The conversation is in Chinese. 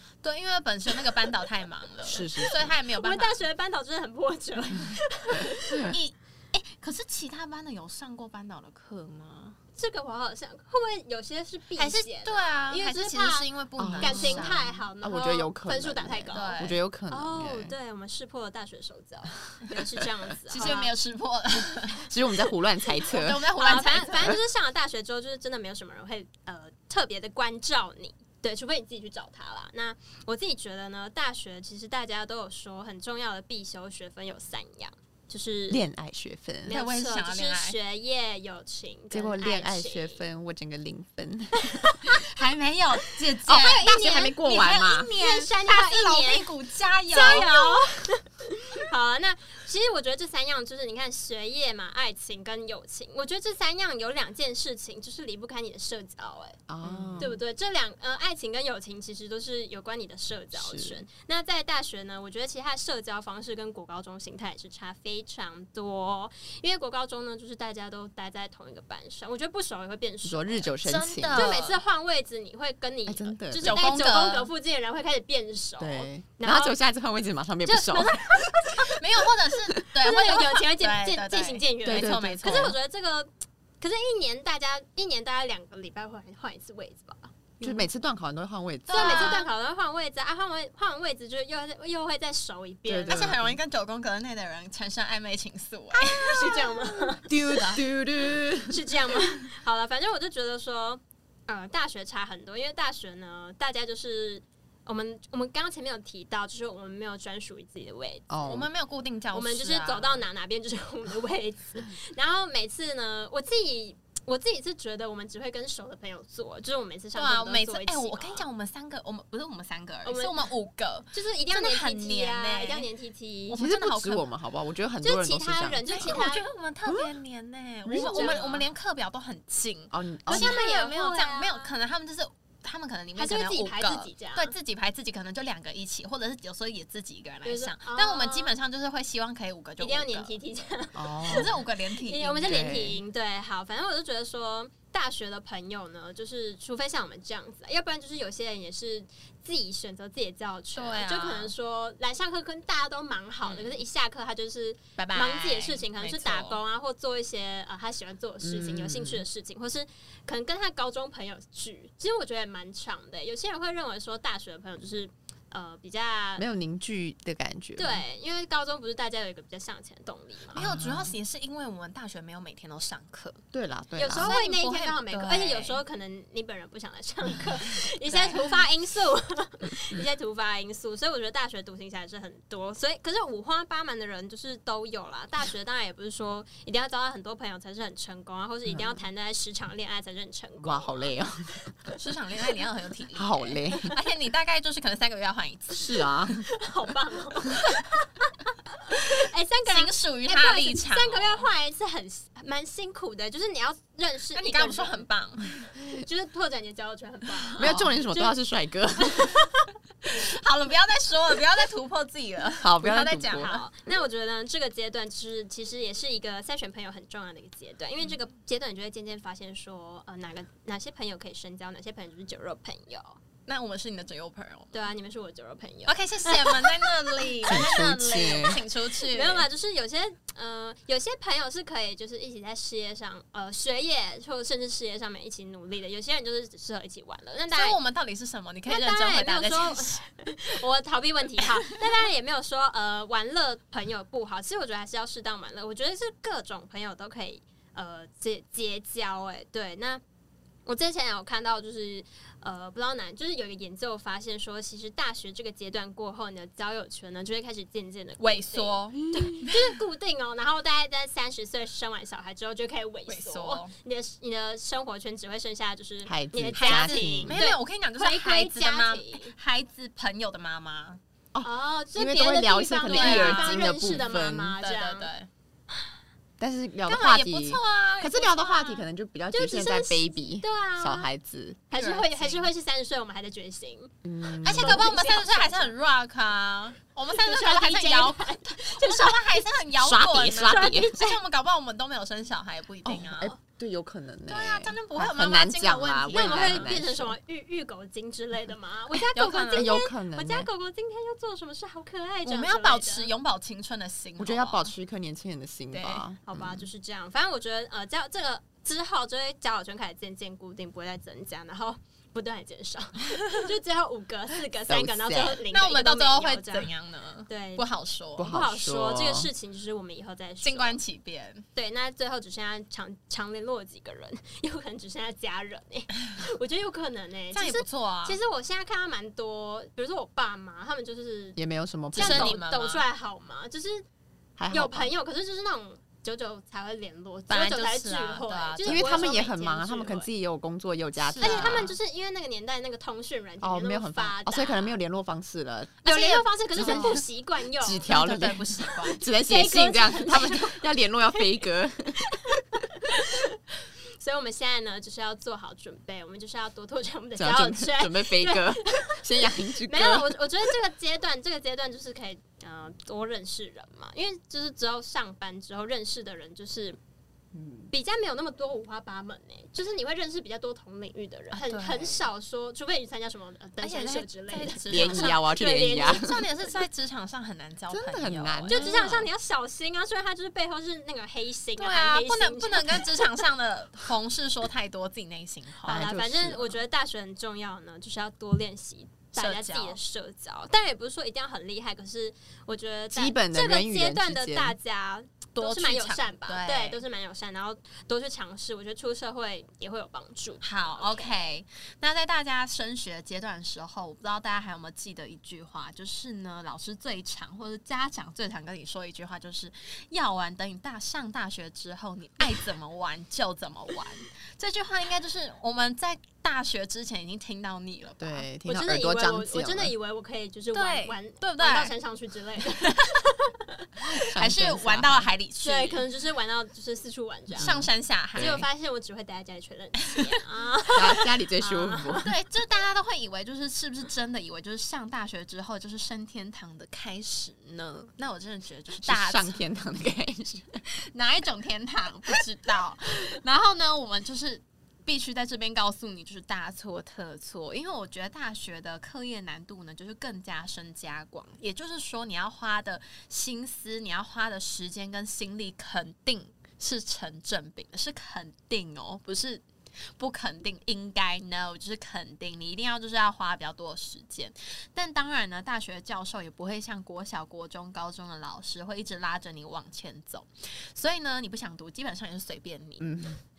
对，因为本身那个班导太忙了，是是所以他也没有我办们法大学的班导真的很波折。 一。哎、可是其他班的有上过班导的课吗？这个我好像会不会有些是避还是嫌对啊，因为还就是是其实怕是因为不能感情上太好，然啊我后觉得有可能分数打太高。欸我觉得有可能哦耶，对，我们识破了大学手脚，原来是这样子。啊其实没有。有识破了，只是我们在胡乱猜 测 对，。我啊们在胡好啦乱反猜正测。反正就是上了大学之后，就是真的没有什么人会呃特别的关照你，对，除非你自己去找他啦。那我自己觉得呢，大学其实大家都有说很重要的必修学分有三样，就是恋爱学分，没有我也是错，想要就是恋爱学业、友情跟情，结果恋爱学分我整个零分。 还没有姐姐，哦，还有大大学还没过完嘛？面山大四一老年屁股加油加油！好啊，那其实我觉得这三样就是你看学业嘛、爱情跟友情，我觉得这三样有两件事情就是离不开你的社交、哎、哦，对不对？这两呃，爱情跟友情其实都是有关你的社交是圈。那在大学呢，我觉得其实它的社交方式跟国高中形态也是差非常多，因为国高中呢，就是大家都待在同一个班上，我觉得不熟也会变是熟说。日久生真，情的就每次换位置，你会跟你、嗯哎真的就是九在宫九格宫格附近的人会开始变熟，对。然然后后就下一次换位置，马上变不熟。没有，或者是对，就是或者有友情会渐对渐对渐对行渐远， 对没对错没错。可是我觉得这个，可是一年大家一年大概两个礼拜换换一次位置吧。 就是每次段考人都会换位置对所以啊每次段考都会换位置啊，啊换位换完位置就是又再又会再熟一遍，对而对且对很容易跟九宫格内的人产生暧昧情愫、哎是这样吗？ 丢丢丢，是这样吗？ 好了，反正我就觉得说，呃，大学差很多，因为大学呢，大家就是我们我们刚刚前面有提到，就是我们没有专属于自己的位置。哦，我们没有固定教室、啊，我们就是走到哪哪边就是我们的位置。 然后每次呢，我自己我自己是觉得我们只会跟熟的朋友坐，就是我每次对上课啊，都每次坐一哎、起嘛哦我跟你讲，我们三个，我们不是我们三个而我已，们是我们五个，就是一定要真的黏 T 很 T 黏啊，欸一定要黏 T T，我哦其们实真的不好止可我们，好不好？我觉得很就多是人其都是这他样。人，就其哎我他觉得我们特别黏呢、我是们我嗯这们样我们连课表都很近，哦，你可哦是，他们也也没有会这样，啊没有可能他们就是他们可能里面还是可会能自有五己排个自己这样对自己排自己，可能就两个一起，或者是有时候也自己一个人来就是上哦。但我们基本上就是会希望可以五个就一定要五个黏 T T 这样。哦，可是五个连体因婴，为 我们是对连体营，对，好，反正我就觉得说。大学的朋友呢，就是除非像我们这样子，要不然就是有些人也是自己选择自己的教程，对啊就可能说来上课跟大家都蛮好的，嗯可是一下课他就是拜拜，忙自己的事情，可能是没打错工啊，或做一些呃他喜欢做的事情、嗯有兴趣的事情，或是可能跟他高中朋友聚。其实我觉得也蛮长的、有些人会认为说大学的朋友就是呃比较没有凝聚的感觉。，对，因为高中不是大家有一个比较向前的动力嘛。没有，主要是也是因为我们大学没有每天都上课，对啦，对啦。有时候所会以那你一不天会刚好没课，对而且有时候可能你本人不想来上 课，一些突发因素，一些突发因素，所以我觉得大学独行侠也是很多，所以可是五花八门的人就是都有啦。大学当然也不是说一定要交到很多朋友才是很成功啊，或是一定嗯要谈在十场恋爱才是很成功。哇，好累哦，市场恋爱你要很有体力，好累。而且你大概就是可能三个月要换换一次，是啊，好 棒哦！哎，三个人仅属于哎他不好的意思立场哦。三个月换一次很蛮辛苦的，就是你要认识一那个人。你刚刚说很棒，就是拓展你的交友圈很棒啊。没有重点是什么？对他是帅哥。 好了，不要再说了，不要再突破自己了。好，不不要要再赌讲博了好，那我觉得这个阶段就是其实也是一个筛选朋友很重要的一个阶段，因为这个阶段你就会渐渐发现说，呃，哪个哪些朋友可以深交，哪些朋友就是酒肉朋友。那我们是你的左右朋友。对啊，你们是我的酒肉朋友。 OK，谢谢，我们在那里，请出 在那啊里去请出去。没有啦，就是有些呃，有些朋友是可以就是一起在事业上，呃，学业或者甚至事业上面一起努力的。有些人就是只适合一起玩了。那大所以家我们到底是什么？你可以那认当真然回也答没这有件说事。我逃避问题好，那当然也没有说呃玩乐朋友不好，其实我觉得还是要适当玩乐。我觉得是各种朋友都可以呃结结交、哎，对，那我之前有看到就是呃不知道哪，就是有一个研究发现说，其实大学这个阶段过后，你的交友圈呢就会开始渐渐的萎，缩， 就是固定哦，然后大概在三十岁生完小孩之后就开始萎萎缩缩，哦你的你的生活圈只会剩下就是孩子你的家庭，庭没有，对没有，我跟你讲，就是回孩归子的家妈，庭。孩子朋友的妈妈，哦，就因为别都会的聊地一些方可能对育儿啊经的认识部的妈分妈对这对样，对，但是聊的干嘛话也不题错，啊。可也是不聊的错啊话题可能就比较就局只限在剩 baby 对啊，小孩子，还是会还是育儿会是三十岁，我们还在觉醒，嗯，而且搞不好我们三十岁还是很 rock 啊，我们三十就岁搞不好还是很摇，啊 我盘，们搞不好还是很摇刷滚碟呢刷碟，而且我们搞不好我们都没有生小孩，也不一定啊哎。，对，有可能呢。对对啊，这样就不会有妈很妈难经的讲问啦，题那未我们来会很难变成什说么育育狗精之类的吗？我家有狗狗可能今哎有天，可能欸。我家狗狗今天又做什么事？好可爱，这我们样之要类保的持永葆青春的心，哦我觉得要保持。持一颗年轻人的心吧。好吧，嗯就是这样。反正我觉得，呃，交这个之后，就会交友圈开始渐渐固定，不会再增加，然后不断的减少， 就最后五个、四个、三个， So 然后最后 sad 零个，那我们一个到都最后没有会这样怎？样呢？对，不好说，不不好说说这个事情，就是我们以后再说。静观其变。对，那最后只剩下常常联络的几个人， 有可能只剩下家人哎、 我觉得有可能哎、 这样其也不实错啊。其实我现在看到蛮多，比如说我爸妈，他们就是也没有什么不这只好，剩样你抖们吗抖出来好吗？就是还好有吧朋友，可是就是那种久久才会联络，久本来久才就聚是啊会，对啊就是因为不会他们说也每很天忙啊，聚他们可能会自己也有工作，也有家是啊庭啊，而且他们就是因为那个年代那个通讯软件哦没有那么很发达，哦，所以可能没有联络方式了，有联络方式，可是就是是不习惯用。纸条对了对对，不习惯。 只能写信这样，他们要联络要飞鸽，所以我们现在呢，就是要做好准备，我们就是要多拓展我 们的只交要友准圈备。准备飞鸽， 先养一只鸽没。有，我我觉得这个阶段，这个阶段就是可以呃多认识人嘛，因为就是只有上班之后认识的人，就是嗯比较没有那么多五花八门诶、就是你会认识比较多同领域的人，啊很对很少说，除非你参加什么呃登而且山在社之类在的。职联场谊上，哎啊，我要去联谊啊，重点是在职场上很难交朋友，真的很难哎就职场上你要小心啊，虽然他就是背后是那个黑心对含啊，黑不能心不能 跟职场上的同事说太多自己内心好话。啦，本来反就是啊正我觉得大学很重要呢，就是要多练习大家自己的社交，但也不是说一定要很厉害。可是我觉得在基本的这个人与人阶段的之间大家都多是去蛮友尝善对吧？对，都是蛮友善，然后多去尝试，我觉得出社会也会有帮助。好，OK。那在大家升学阶段的时候，我不知道大家还有没有记得一句话，就是呢，老师最常或者家长最常跟你说一句话，就是要玩，等你大上大学之后，你爱怎么玩就怎么玩。这句话应该就是我们在大学之前已经听到你了吧？对，听我到真耳的以为朵我长我茧真的了，以为我可以就是对玩玩对不对玩到山上去之类的，还 是上山玩下到了海里去，对，可能嗯就是玩到就是四处玩这样。上山下海结。果发现我只会待在家里吹冷气啊！家家里最舒服， 对，就是大家都会以为，就是是不是真的以为，就是上大学之后就是升天堂的开始呢？那我真的觉得就是大是上天堂的感觉。 哪一种天堂不知道。 然后呢，我们就是必须在这边告诉你，就是大错特错，因为我觉得大学的课业难度呢，就是更加深加广，也就是说，你要花的心思、你要花的时间跟心力，肯定是成正比的，是肯定哦，不是。不肯定，应该 no，就是肯定，你一定要就是要花比较多的时间。但当然呢，大学教授也不会像国小、国中、高中的老师会一直拉着你往前走，所以呢，你不想读，基本上也是随便你。嗯，